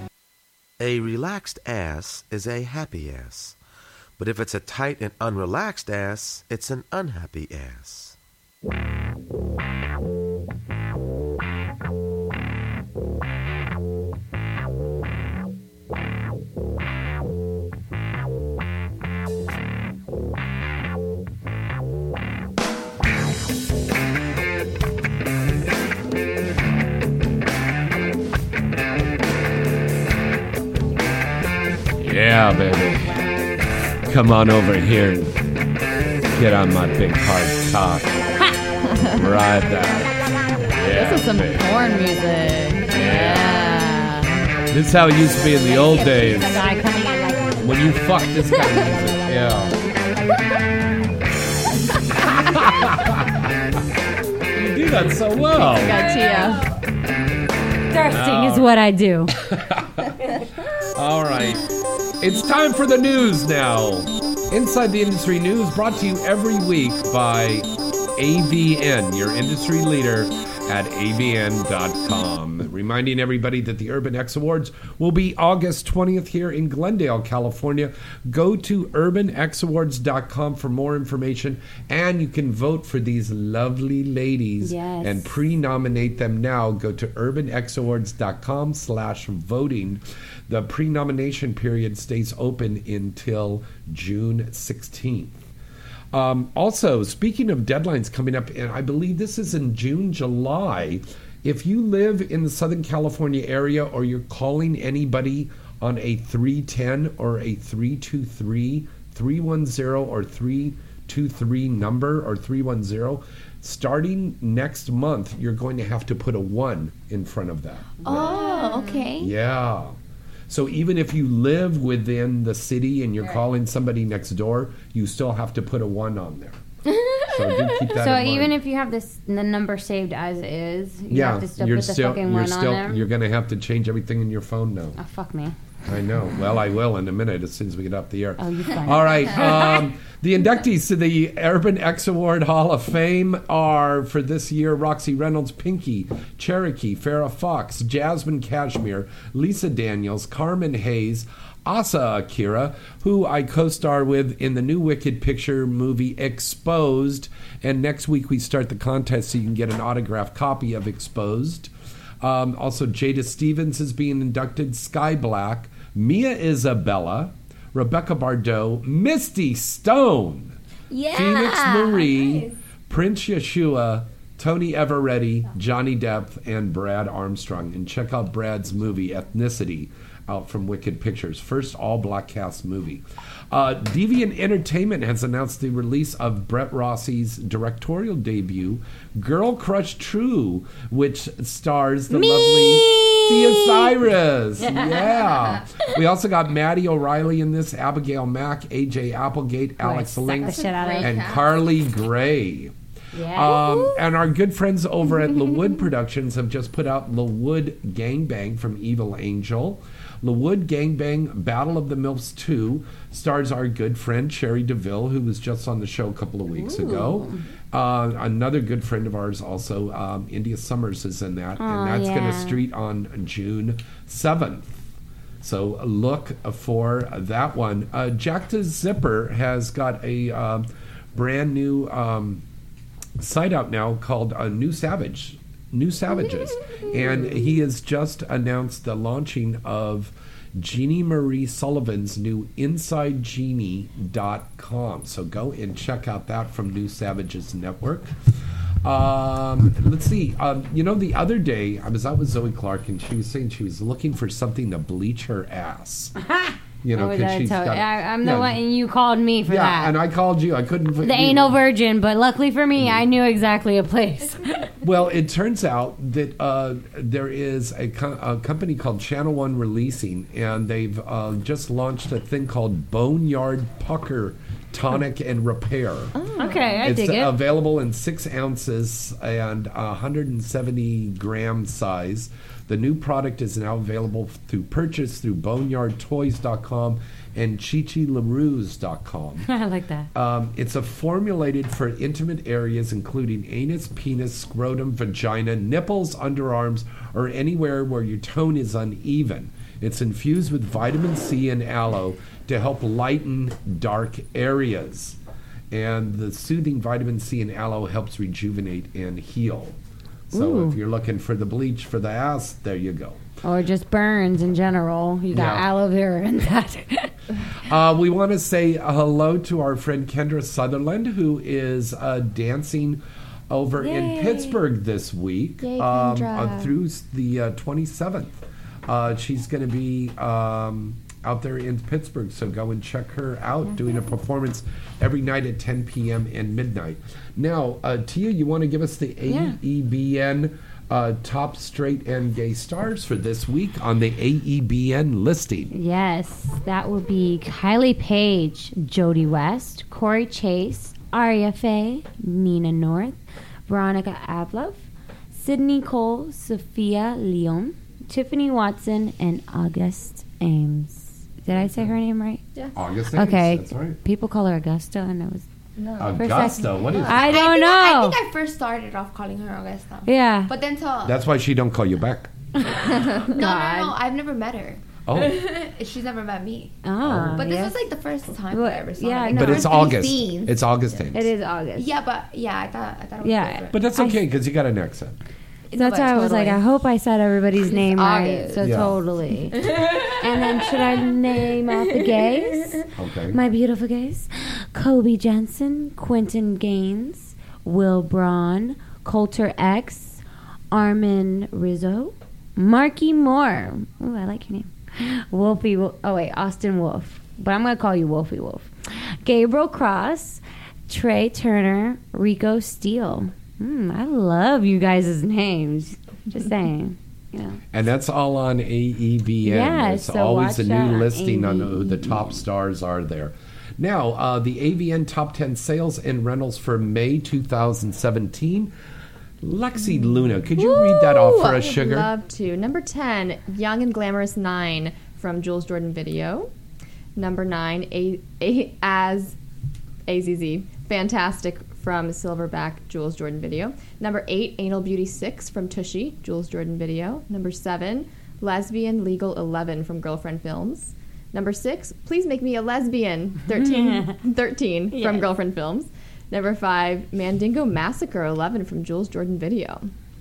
A relaxed ass is a happy ass. But if it's a tight and unrelaxed ass, it's an unhappy ass. Yeah, baby. Come on over here and get on my big hard cock. Ride that. Yeah, this is some baby. porn music. Yeah. This is how it used to be in the old days. The guy coming in like, When you fuck this kind of music. Yeah. you do that so well. thirsting is what I do. All right. It's time for the news now. Inside the Industry News brought to you every week by AVN, your industry leader at avn.com. Reminding everybody that the Urban X Awards will be August 20th here in Glendale, California. Go to urbanxawards.com for more information and you can vote for these lovely ladies Yes. and pre-nominate them now. Go to urbanxawards.com slash voting. The pre-nomination period stays open until June 16th. Um, also, speaking of deadlines coming up, and I believe this is in June, July. If you live in the Southern California area or you're calling anybody on a 310 or a 323, 310 or 323 number or 310, starting next month, you're going to have to put a 1 in front of that. Oh, okay. Yeah. So even if you live within the city and you're calling somebody next door, you still have to put a one on there. So do keep that so in even mind. if you have this the number saved as is, you yeah, have to still you're put the still fucking you're one still on there. you're gonna have to change everything in your phone now. Oh fuck me. I know. Well, I will in a minute as soon as we get off the air. Oh, you fine. All right. Um, the inductees to the Urban X Award Hall of Fame are for this year Roxy Reynolds, Pinky, Cherokee, Farrah Fox, Jasmine Cashmere, Lisa Daniels, Carmen Hayes, Asa Akira, who I co star with in the new Wicked Picture movie Exposed. And next week we start the contest so you can get an autographed copy of Exposed. Um, also, Jada Stevens is being inducted, Skyy Black, Mia Isabella, Rebecca Bardot, Misty Stone, Yeah. Phoenix Marie, Prince Yahshua, Tony Eveready, Johnny Depp, and Brad Armstrong. And check out Brad's movie Ethnicity out from Wicked Pictures. First all black cast movie. Uh, Deviant Entertainment has announced the release of Brett Rossi's directorial debut, Girl Crush True, which stars the lovely Tia Cyrus. yeah. We also got Maddy O'Reilly in this, Abigail Mac, AJ Applegate, Alix suck Link, the shit out of. and Carly Gray. Yeah. Um, and our good friends over at La Wood Productions have just put out LaWood Gangbang from Evil Angel. LaWood Gangbang Battle of the MILFs 2 stars our good friend Sherry DeVille, who was just on the show a couple of weeks ago. Uh, another good friend of ours, also, um, India Summers, is in that. Oh, and that's going to street on June 7th. So look for that one. Uh, Jack the Zipper has got a um, brand new um, site out now called uh, New Savage, New Savages, and he has just announced the launching of Jeannie Marie Sullivan's new InsideGenie.com. So go and check out that from New Savages Network. Um, let's see. Um, you know, the other day I was out with Zoe Clark, and she was saying she was looking for something to bleach her ass. You know, Oh, 'cause did I she's tell- got- I, am the yeah, one, and you called me for yeah, that. Yeah, and I called you. I couldn't. the ain't no virgin, but luckily for me, I knew exactly a place. Well, it turns out that uh, there is a, co- a company called Channel One Releasing, and they've uh, just launched a thing called Boneyard Pucker tonic and repair. Okay, I it's dig it. available in six ounces and 170 gram size. The new product is now available through purchase through boneyardtoys.com and chichilaroos.com. I like that. Um, it's a formulated for intimate areas including anus, penis, scrotum, vagina, nipples, underarms, or anywhere where your tone is uneven. It's infused with vitamin C and aloe to help lighten dark areas. And the soothing vitamin C and aloe helps rejuvenate and heal. So Ooh. if you're looking for the bleach for the ass, there you go. Or just burns in general. You got Yeah. aloe vera and that. Uh, we want to say hello to our friend Kendra Sunderland, who is uh, dancing over in Yay. Pittsburgh this week Yay, um, Kendra. uh, through s- the uh, 27th. Uh, she's going to be um, out there in Pittsburgh, so go and check her out doing a performance every night at 10 p.m. and midnight. Now, uh, Tia, you want to give us the Yeah. AEBN uh, top straight and gay stars for this week on the AEBN listing? Yes, that will be Kayla Paige, Jodi West, Corey Chase, Aria Faye, Nina North, Veronica Avluv, Sydney Cole, Sophia Leone, Tiffany Watson, and August Ames. Did I say her name right? Yeah. August Ames, Okay. that's right. People call her Augusta, and it was. No. Augusta? second- What is I don't think know. I, think I first started off calling her Augusta. Yeah. But then till That's why she don't call you back. no, no, no, no, I've never met her. Oh. She's never met me. Ah, but this yes. was like the first time Well, I ever saw yeah, her. Like, But it's first August. scenes. It's August Ames. It is August. Yeah, but yeah, I thought I thought it was Yeah. different. But that's okay because you got an accent. That's why I was like, I hope I said everybody's name right. August. So Yeah. totally. and then should I name out the gays? Okay. My beautiful gays: Colby Jansen, Quentin Gaines, Will Braun, Coulter X, Armond Rizzo, Marky Moore. Ooh, I like your name. Wolfie. Wo- oh wait, Austin Wolf. But I'm gonna call you Wolfie Wolf. Gabriel Cross, Trey Turner, Rico Steele. Mm, I love you guys' names. Just saying. Yeah. And that's all on AEBN. Yeah, There's so always a new listing on who the top stars are there. Now, uh, the AVN top 10 sales and rentals for May 2017. Lexi Luna, could you read that off for Ooh, us, I'd Sugar? Love to. Number 10, Young and Glamorous 9 from Jules Jordan Video. Number 9, A- A- As AZZ, Fantastic from Silverback Jules Jordan Video. Number 8, Anal Beauty 6 from Tushy, Jules Jordan Video. Number 7, Lesbian Legal 11 from Girlfriend Films. Number 6, Please Make Me a Lesbian 13, 13 from Girlfriend Films. Number 5, Mandingo Massacre 11 from Jules Jordan Video.